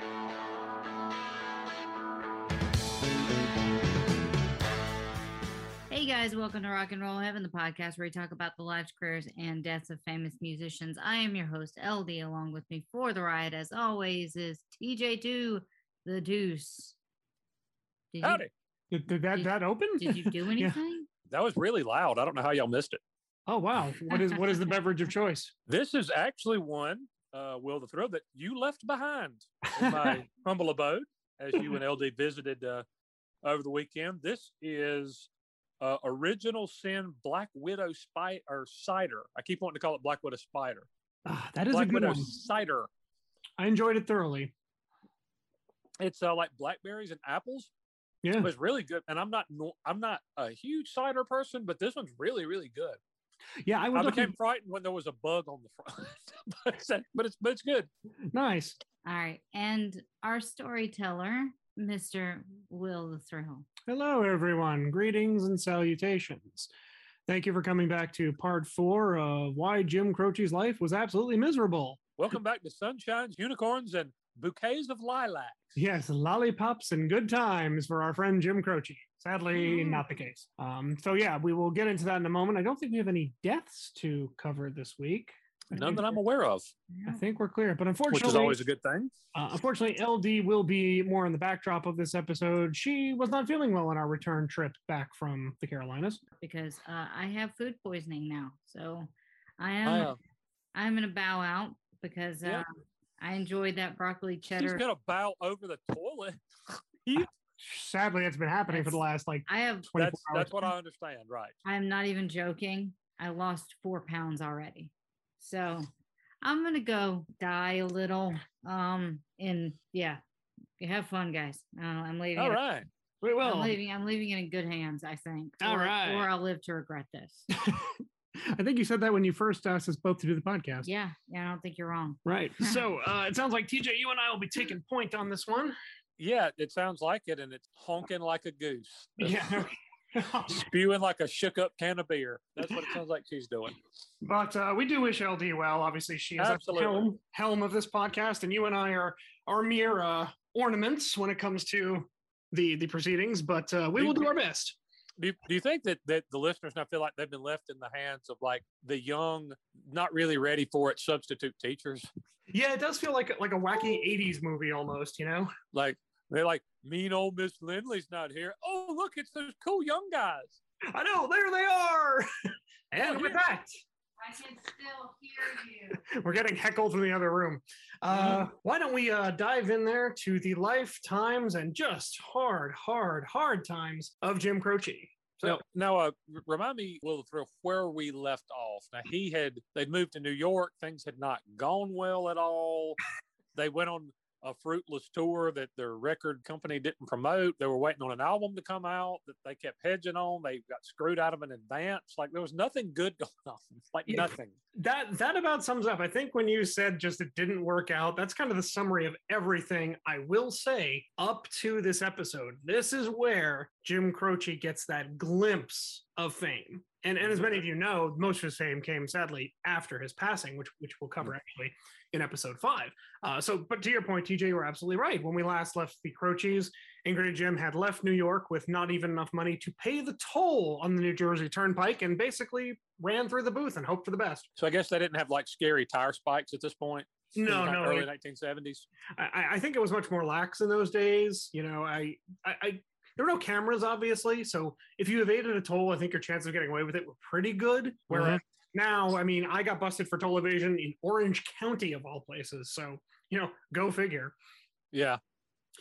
Hey guys, welcome to Rock and Roll Heaven, the podcast where we talk about the lives, careers, and deaths of famous musicians. I am your host, LD. Along with me for the ride, as always, is TJ2, the Deuce. Did Howdy. Did, did that Did- that open? Did you do Yeah. anything? That was really loud. I don't know how y'all missed it. Oh wow! What is what is the beverage of choice? This is actually one, uh, Will the Throw, that you left behind in my humble abode as you and LD visited uh, over the weekend. This is uh, Original Sin Black Widow Spider or cider. I keep wanting to call it Black Widow Spider. Ah, that is Black a good Widow one. cider. I enjoyed it thoroughly. It's uh, like blackberries and apples. Yeah. It was really good, and I'm not I'm not a huge cider person, but this one's really really good. Yeah, I I became looking frightened when there was a bug on the front, but, it's, but it's but it's good. nice. All right. And our storyteller, Mr. Will the Thrill. Hello, everyone. Greetings and salutations. Thank you for coming back to part four of why Jim Croce's life was absolutely miserable. Welcome back to Sunshines, Unicorns, and Bouquets of Lilacs. Yes, lollipops and good times for our friend Jim Croce. Sadly, Mhm. not the case. Um, so yeah, we will get into that in a moment. I don't think we have any deaths to cover this week. I None that I'm aware of, I think we're clear, but unfortunately, which is always a good thing. Uh, unfortunately, LD will be more in the backdrop of this episode. She was not feeling well on our return trip back from the Carolinas. because uh, I have food poisoning now. So I am I, uh, I'm gonna bow out because uh, Yeah. I enjoyed that broccoli she's cheddar. gonna bow over the toilet. Sadly, it's been happening for the last like I have 24 That's hours. that's what I understand, right? I'm not even joking. I lost four pounds already. So I'm gonna go die a little. Um and yeah. Have fun, guys. Uh, I'm leaving. All it- right. We I'm leaving. I'm leaving it in good hands. I think. All or, right. Or I'll live to regret this. I think you said that when you first asked us both to do the podcast. yeah. Yeah. I don't think you're wrong. Right. So uh, it sounds like TJ, you and I will be taking point on this one. Yeah, it sounds like it, and it's honking like a goose, Yeah. spewing like a shook up can of beer. That's what it sounds like she's doing. But uh, we do wish LD well. Obviously, she is at the Absolutely. helm, helm of this podcast, and you and I are are mere uh, ornaments when it comes to the the proceedings. But uh, we Do- will do our best. Do you, do you think that, that the listeners now feel like they've been left in the hands of like the young, not really ready for it substitute teachers? Yeah, it does feel like like a wacky '80s movie almost. You know. Like they're like, mean old Miss Lindley's not here. Oh, look, it's those cool young guys. I know. There they are. and Oh, with that, I can still hear you. we're getting heckled from the other room. Uh, why don't we uh, dive in there to the lifetimes and just hard, hard, hard times of Jim Croce? So, Now, now uh, remind me, Will where we left off. Now, he had, they'd moved to New York. Things had not gone well at all. They went on a fruitless tour that their record company didn't promote. They were waiting on an album to come out that they kept hedging on. They got screwed out of an advance. Like there was nothing good going on. Like Yeah. nothing. that that about sums up. I think when you said just it didn't work out, that's kind of the summary of everything. I will say up to this episode, this is where Jim Croce gets that glimpse of fame. And, and as mm-hmm. many of you know, most of his fame came sadly after his passing, which which we'll cover mm. actually in episode five. Uh, so, but to your point, TJ, you were absolutely right. When we last left the Croces, Ingrid and Jim had left New York with not even enough money to pay the toll on the New Jersey Turnpike, and basically ran through the booth and hoped for the best. So I guess they didn't have like scary tire spikes at this point. No, no, Early 1970s. I, I think it was much more lax in those days. You know, I, I, I, there were no cameras, obviously. So if you evaded a toll, I think your chances of getting away with it were pretty good. Whereas now, I mean, I got busted for toll evasion in Orange County of all places. So you know, go figure. Yeah.